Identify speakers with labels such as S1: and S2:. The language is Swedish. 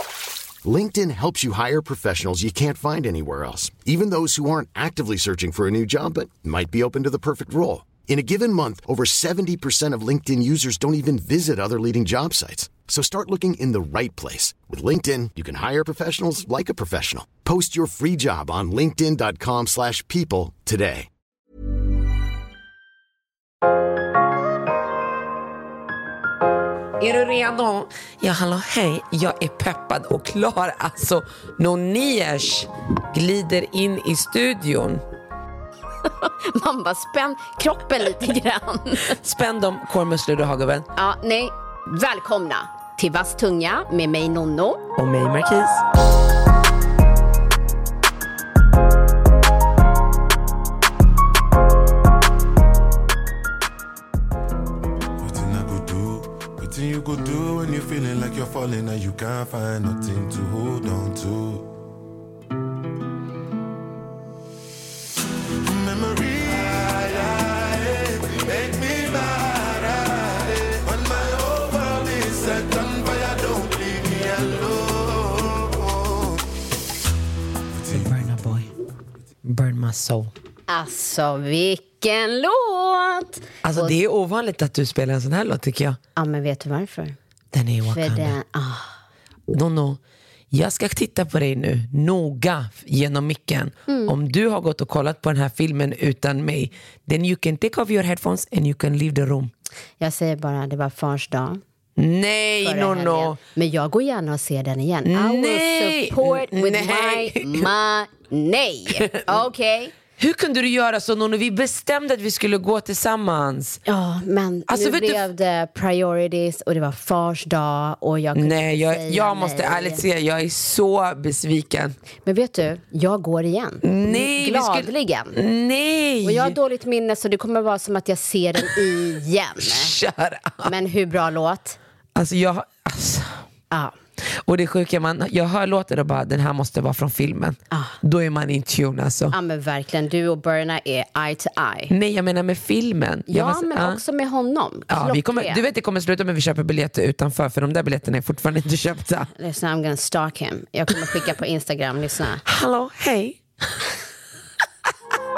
S1: LinkedIn helps you hire professionals you can't find anywhere else, even those who aren't actively searching for a new job but might be open to the perfect role. In a given month, over 70% of LinkedIn users don't even visit other leading job sites. So start looking in the right place. With LinkedIn, you can hire professionals like a professional. Post your free job on linkedin.com/people slash people today.
S2: Är du redo? Ja, hallå, hej. Jag är peppad och klar. Alltså, Noniers glider in i studion.
S3: Man bara spänn kroppen lite grann.
S2: Spänn de kårmusslor du har, gubben.
S3: Ja, nej. Välkomna till Vass tunga med mig Nonno.
S2: Och mig, Marquis.
S4: Nothing I go do, nothing you go do when you're feeling like you're falling and you can't find nothing to hold on to. Memory, eh, make me mad. eh. When my whole world is set on fire, don't leave me alone.
S2: Burn a boy. Burn my soul.
S3: Alltså, vilken låt!
S2: Alltså, det är ovanligt att du spelar en sån här låt, tycker jag.
S3: Ja, men vet du varför?
S2: Den är
S3: För
S2: Wakanda.
S3: den, ah,
S2: Nonno, jag ska titta på dig nu, noga, f- genom micken. Om du har gått och kollat på den här filmen utan mig, then you can take off your headphones and you can leave the room.
S3: jag säger bara, det var fars dag.
S2: Nej,
S3: förra helgen.
S2: Nonno!
S3: Men jag går gärna och ser den igen. I
S2: Nej!
S3: will support with
S2: Nej.
S3: my money. Okej?
S2: Hur kunde du göra så, Nonno? Vi bestämde att vi skulle gå tillsammans.
S3: Ja, men
S2: Alltså,
S3: nu
S2: vet du-
S3: blev det priorities och det var fars dag och jag kunde
S2: Nej,
S3: inte
S2: jag,
S3: säga
S2: jag måste
S3: nej.
S2: ärligt säga, jag är så besviken.
S3: Men vet du, jag går igen.
S2: Nej, vi skulle-
S3: Gladligen.
S2: Nej!
S3: Och jag har dåligt minne så det kommer vara som att jag ser den igen.
S2: Kör.
S3: Men hur bra låt?
S2: Alltså, jag... Alltså.
S3: Ja.
S2: Och det sjuka, man, jag hör låten och bara, den här måste vara från filmen.
S3: Ah.
S2: Då är man in tune alltså.
S3: ja, men verkligen. Du och Burna är eye to eye.
S2: Nej, jag menar med filmen. Jag
S3: Ja,
S2: var så-
S3: men
S2: ah.
S3: också med honom.
S2: Ja, vi kommer,
S3: Klockren.
S2: du vet det kommer sluta med att vi köper biljetter utanför för de där biljetterna är fortfarande inte köpta.
S3: Listen, I'm gonna stalk him. Jag kommer skicka på Instagram, lyssna.
S2: Hallå, hej.